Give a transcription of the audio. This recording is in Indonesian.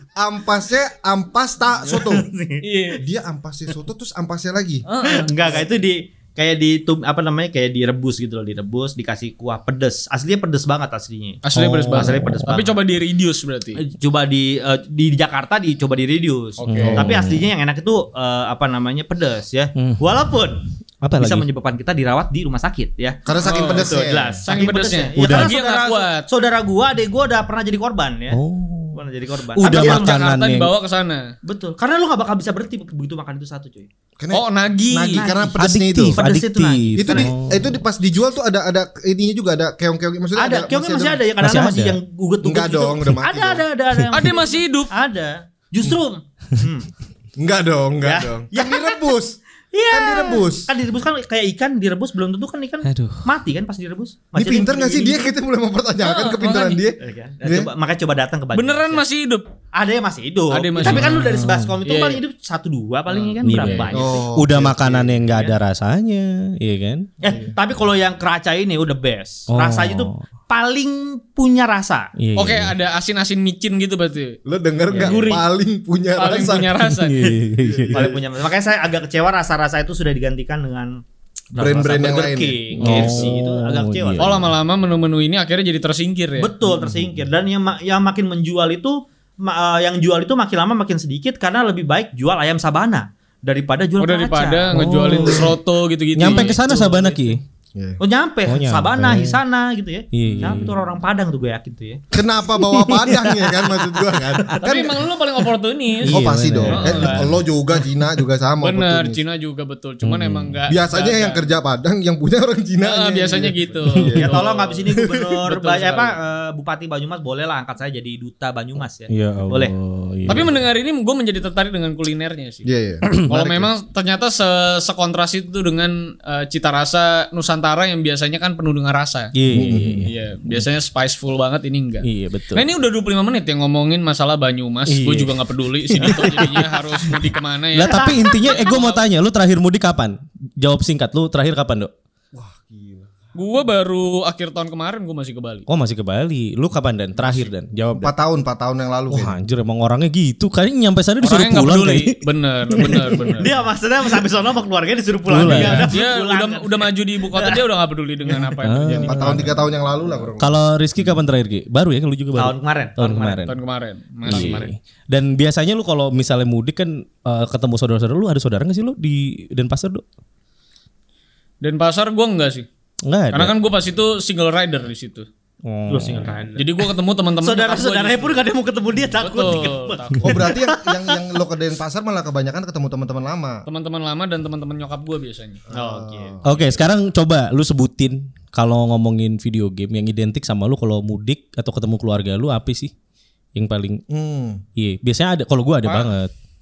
ampasnya ampas tak soto. Iya. Dia ampasnya soto terus ampasnya lagi. Enggak, enggak itu di kayak di tum- apa namanya kayak direbus gitu loh direbus dikasih kuah pedes aslinya pedes banget aslinya Aslinya pedes banget. aslinya pedes Tapi banget. coba di reduce berarti. Eh, coba di eh, di Jakarta dicoba di reduce Oke. Hmm. tapi aslinya yang enak itu eh, apa namanya pedes ya walaupun Apa bisa lagi? menyebabkan kita dirawat di rumah sakit ya Karena saking Oh, pedesnya. Tuh, jelas. Saking pedesnya. Ya, Udah. karena Dia nggak saudara, kuat. saudara gua, adek gua udah pernah jadi korban ya. Oh. Pernah jadi korban. Udah Tapi- Orang Jakarta makanan yang dibawa ke sana. betul. Karena lu gak bakal bisa berhenti begitu makan itu satu, cuy. Karena Oh, nagi. nagi kan. karena pedesnya itu. adiktif, Pedes itu adiktif. Oh. lagi. Itu di, itu di, pas dijual tuh ada ada ininya juga ada keong-keong maksudnya Ada, keongnya masih ada ya karena Masih masih, masih ada. yang guget-guget Enggak dong, udah mati Ada, dong. ada, ada, ada. yang- Ada yang masih hidup. ada. Justru hmm. Enggak dong, enggak Ya. dong. Ya. Kan direbus. Iya. Kan direbus. Kan direbus kan kayak ikan direbus belum tentu kan ikan Aduh. mati kan pas direbus. Ini Masih ada pinter yang gak sih gini-gini. dia kita mulai mempertanyakan Ah, kepintaran makanya. dia. Ya kan? Nah, Dia- coba, makanya coba datang ke Bandung. Beneran masih hidup. ada yang masih hidup. Ada yang masih Tapi kan hidup. lu dari sebaskom itu Iya, paling iya. hidup satu dua paling kan Iya, berapa iya. banyak sih. Oh, Udah oke, makanan yang enggak ada rasanya, iya kan? Eh, tapi kalau yang keraca ini udah best. Oh. Rasanya tuh paling punya rasa. Iya. Oke, iya. ada asin-asin micin gitu berarti. Lo denger nggak? Gurih. Paling punya Paling rasa. punya rasa. Iya, iya, iya. Paling punya. Makanya saya agak kecewa rasa-rasa itu sudah digantikan dengan Brand-brand yang Burger lain ya? King, Oh, KFC itu agak kecewa. iya. Oh, lama-lama menu-menu ini akhirnya jadi tersingkir ya. Betul tersingkir dan yang ma- yang makin menjual itu ma- eh, yang jual itu makin lama makin sedikit karena lebih baik jual ayam sabana daripada Oh, jual keraca. daripada ngejualin Oh. Sroto gitu-gitu. Iya. Nyampe ke sana Sabana Ki. Iya. Oh nyampe, Oh, nyampe. Sabana, Hisana gitu ya. Iya, iya, Nyampe tuh orang-orang Padang tuh gue yakin tuh ya. Kenapa bawa padang ya kan maksud gua kan? kan Tapi emang lu paling oportunis. oh Iya, pasti bener. dong. Eh, lo juga Cina juga sama. Bener, oportunis. Cina juga betul. Cuman Hmm. emang enggak Biasanya yang kerja padang yang punya orang Cina. Iya, Nah, biasanya gitu. Ya tolong habis ini gubernur Betul Ba- apa sekali. eh, Bupati Banyumas boleh lah angkat saya jadi duta Banyumas ya. Ya Allah. Boleh. iya. Tapi mendengar ini gue menjadi tertarik dengan kulinernya sih. Iya iya. Kalau memang ternyata se sekontras itu dengan eh, cita rasa Nusantara yang biasanya kan penuh dengan rasa. Iya, iya, iya. Iya, biasanya spiceful banget ini enggak. Iya, betul. Nah ini udah 25 menit yang ngomongin masalah Banyumas. Gue Iya. juga nggak peduli si Dito jadinya harus mudik kemana ya. Lah tapi intinya eh gue mau tanya lu terakhir mudik kapan? Jawab singkat lu terakhir kapan, Dok? Gue baru akhir tahun kemarin gue masih ke Bali. Oh masih ke Bali. Lu kapan dan? Terakhir dan? Jawab dan. Empat tahun, empat tahun yang lalu. Wah kayaknya. anjir emang orangnya gitu. Kayaknya nyampe sana disuruh Iya. Orangnya nggak pulang peduli. kayaknya. Bener, bener, bener. Dia maksudnya sampai sono sama keluarganya disuruh pulang. Iya. Pulang. Dia udah dia pulang. Iya. udah udah maju di ibu kota dia udah nggak peduli dengan apa Ah. yang terjadi Empat tahun, tiga tahun yang lalu lah kurang. Kalau Rizky kapan terakhir, Ki? Baru ya lu juga baru. Tahun kemarin. Tahun kemarin. tahun kemarin. Mas, Iya. kemarin. Dan biasanya lu kalau misalnya mudik kan eh, ketemu saudara-saudara lu ada saudara nggak sih lu di Denpasar, Dok? Dan pasar gue enggak sih. Enggak ada. Karena kan gue pas itu single rider di situ. Oh. Jadi gue ketemu teman-teman Saudara-saudaranya pun gak ada yang mau ketemu dia takut Betul, dikebak. takut. Oh berarti yang yang, yang lo ke Denpasar malah kebanyakan ketemu teman-teman lama. teman-teman lama dan teman-teman nyokap gue biasanya. Oh, Oke. Oke, sekarang coba lu sebutin kalau ngomongin video game yang identik sama lu kalau mudik atau ketemu keluarga lu apa sih? Yang paling Hmm. iya, biasanya ada kalau gua ada banget.